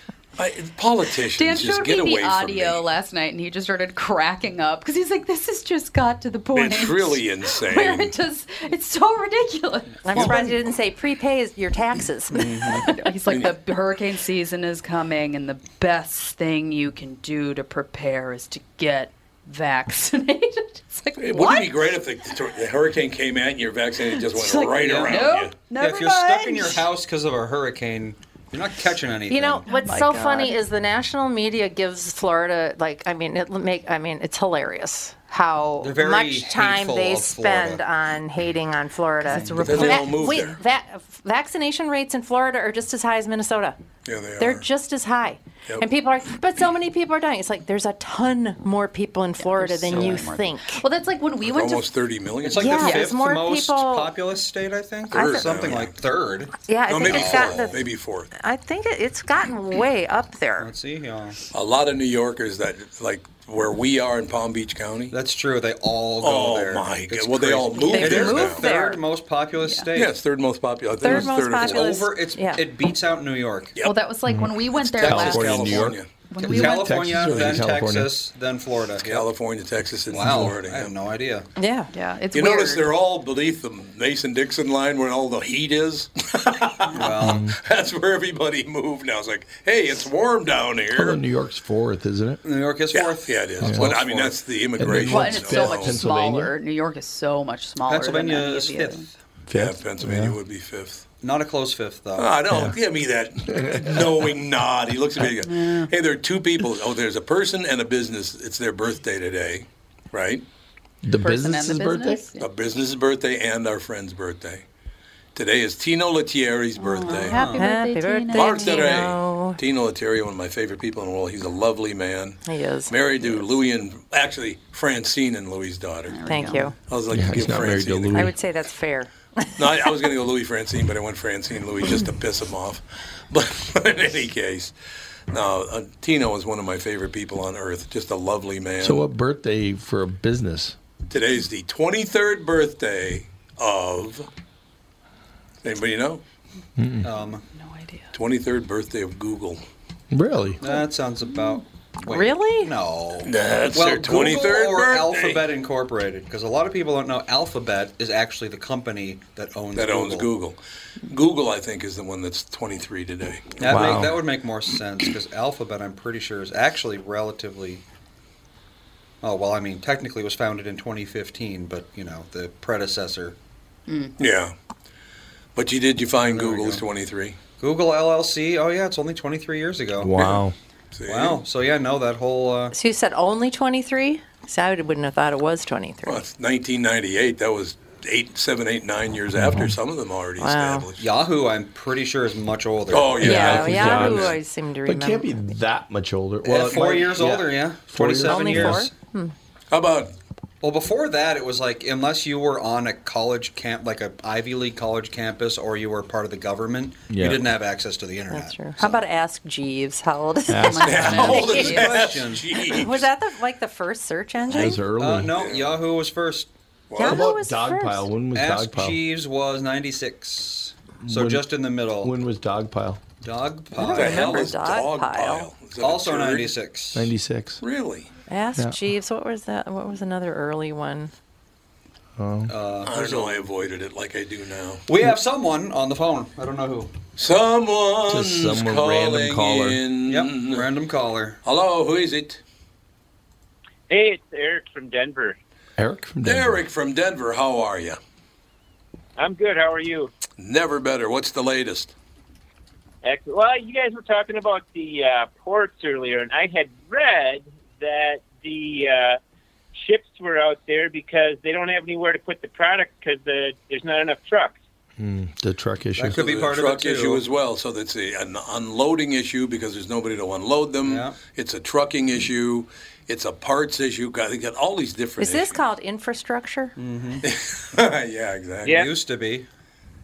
I, politicians Dan just showed get me away the audio last night, and he just started cracking up because he's like, "This has just got to the from me. point It's really where insane. it just—it's so ridiculous." I'm surprised you didn't say prepay is your taxes. he's like, "The hurricane season is coming, and the best thing you can do to prepare is to get vaccinated." It's like, It what? wouldn't it be great if the, the hurricane came at and your vaccine just went It's like, right yeah. around Nope. you. Yeah, if you're stuck in your house because of a hurricane, you're not catching anything. You know Oh what's so funny is the national media gives Florida like I mean it make I mean it's hilarious how They're very much time hateful they of spend Florida. on hating on Florida. it's a But then they Republican- all move Wait, there. that vaccination rates in Florida are just as high as Minnesota. Yeah, they They're just as high. Yep. And people are, but so many people are dying. It's like there's a ton more people in Florida than so you many more. think. Well, that's like when we went to Almost 30 million. It's like Yeah, the it's fifth more most people- populous state, I think, I or thi- something like third. Yeah, I no, think maybe it's fourth. got the- maybe fourth. I think it, it's gotten way up there. Let's see here. A lot of New Yorkers that like where we are in Palm Beach County. That's true. They all go oh there. Oh my It's god! Well, they all crazy. move It there. is the now. third most populous state. Yeah, it's third most popular. I think Third it's most or fourth. populous. Over, it's, Yeah. it beats out New York. Well, that was like when we went there last. California, New York. When we went, California, Texas, then California. Texas, then Florida. California, Texas, and Wow, Florida. I have no idea. Yeah. yeah, it's you weird. notice they're all beneath the Mason-Dixon line where all the heat is. Well, Mm. That's where everybody moved now. It's like, hey, it's warm down Although here. New York's fourth, isn't it? New York is fourth. Yeah, it is. But, I mean, that's the immigration. well, and it's so Yeah, much Pennsylvania. smaller. New York is so much smaller. Pennsylvania than any is of the other- fifth. yeah, Pennsylvania would be fifth. Not a close fifth, though. Oh, I don't give me that knowing nod. He looks at me. And goes, hey, there are two people. Oh, there's a person and a business. It's their birthday today, right? The Person and the business's birthday? business. A business's birthday and our friend's birthday. Today is Tino Lettieri's birthday. Happy Happy birthday, birthday, Tina. Martere. Tino Lettieri, one of my favorite people in the world. He's a lovely man. He is. Married to Louis and actually Francine and Louis' daughter. Thank you. I was like, Yeah, give he's not married to Francine. Louis. I would say that's fair. No, I, I was going to go Louis Francine, but I went Francine Louis just to Mm. piss him off. But in any case, no, uh, Tino is one of my favorite people on earth. Just a lovely man. So, what birthday for a business? Today's the 23rd birthday of. Does anybody know? Um, No idea. 23rd birthday of Google. Really? that sounds about. wait, Really? No. That's well, their 23rd Google or birthday. Alphabet Incorporated, because a lot of people don't know Alphabet is actually the company that owns That Google. owns Google. Google, I think, is the one that's 23 today. That, Wow. make, that would make more sense because Alphabet, I'm pretty sure, is actually relatively. Oh well, I mean, technically it was founded in 2015, but you know the predecessor, Yeah. But you did, you find Mm. There we Google's go. 23. Google LLC. Oh yeah, it's only 23 years ago. Wow. See? Wow. So yeah, no, that whole. Uh, So you said only 23? So I wouldn't have thought it was 23. Well, it's 1998. That was eight, seven, eight, nine years Mm-hmm. after some of them already Wow. established. Yahoo, I'm pretty sure is much older. Oh, yeah. yeah, Yahoo's Yahoo on. always seem to But it remember. can't be that much older. Well, it four might- years older, yeah, Four years. 27 Only years. four? Hmm. How about Well, before that, it was like unless you were on a college camp, like a Ivy League college campus, or you were part of the government, Yeah. you didn't have access to the internet. That's true. How about Ask Jeeves? How old is Oh my how old goodness. is that? Jeez. Was that the, like the first search engine? It was early. Uh, no, Yahoo was first. Yahoo How about was Dogpile? first. When was Ask Dogpile? Jeeves was 96. So When- just in the middle. When was Dogpile? Dog What the pile. hell is Dog dog pile? pile. Is that a Also turd? 96. 96. Really? Ask Jeeves. What was that? What was another early one? Oh, uh, I don't know. I avoided it like I do now. We have someone on the phone. I don't know who. Someone's Just some random calling caller. in. Yep. Random caller. Hello, who is it? Hey, it's Eric from Denver. Eric from Denver. Derek from Denver. How are you? I'm good. How are you? Never better. What's the latest? Excellent. Well, you guys were talking about the uh, ports earlier, and I had read that the uh, ships were out there because they don't have anywhere to put the product because the, there's not enough trucks. hmm, The truck issue. That could be the part of truck it too. issue as well. So that's a, an unloading issue because there's nobody to unload them. Yeah. It's a trucking issue. It's a parts issue. God, They got all these different. Is this issues. called infrastructure? Mm-hmm. yeah, exactly. Yeah. Used to be.